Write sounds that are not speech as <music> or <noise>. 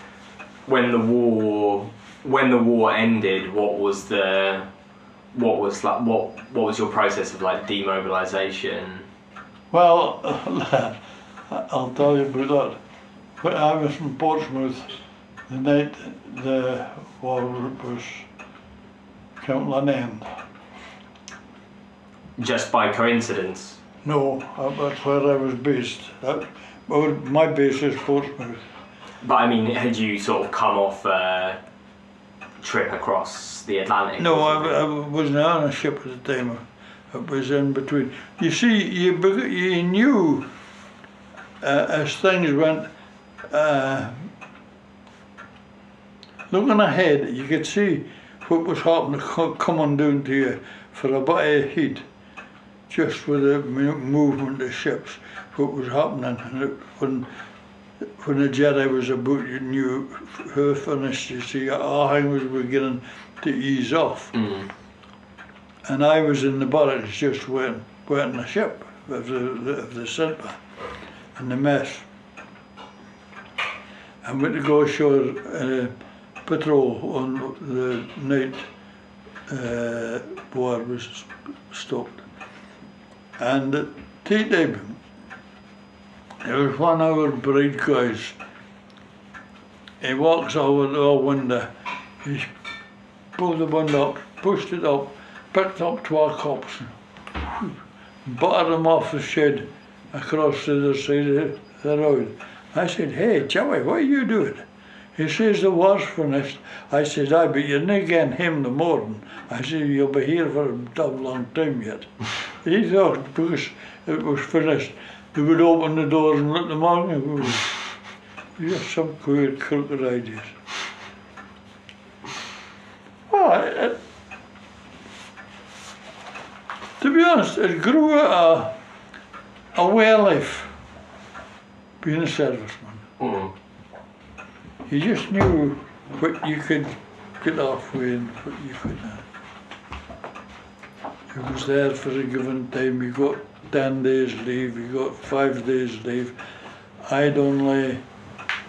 when the war when the war ended? What was the what was like what what was your process of like demobilization? Well, <laughs> I'll tell you about that. When I was in Portsmouth the night the war was coming to an end. Just by coincidence. No, that's where I was based. That, well, my base is Portsmouth. But I mean, had you sort of come off a trip across the Atlantic? No, I. I wasn't on a ship at the time. It was in between. You see, you you knew uh, as things went. Uh, looking ahead, you could see what was happening co- coming down to you for a bit of heat, just with the movement of ships, what was happening. And it, when when the D-Day was about, you knew how finished. You see, our everything was beginning to ease off. Mm. And I was in the barracks just waiting, waiting the ship of the, of the centre and the mess. And went to go ashore uh, patrol on the night uh, war was stopped. And time, there was one of our bride guys. He walks over the window, he pulled the window up, pushed it up, picked up 12 cups, buttered them off the shed across the other side of the road. I said, hey, Joey, what are you doing? He says the worst for finished. I said, aye, but you're not getting him the morning. I said, you'll be here for a damn long time yet. <laughs> he thought because it was finished, they would open the doors and let them on. You have some queer, crooked ideas. Well, it, it- to be honest, it grew a, a way of life being a serviceman. Mm. You just knew what you could get off with and what you could not. You was there for a given time. You got ten days leave. You got five days leave. I'd only.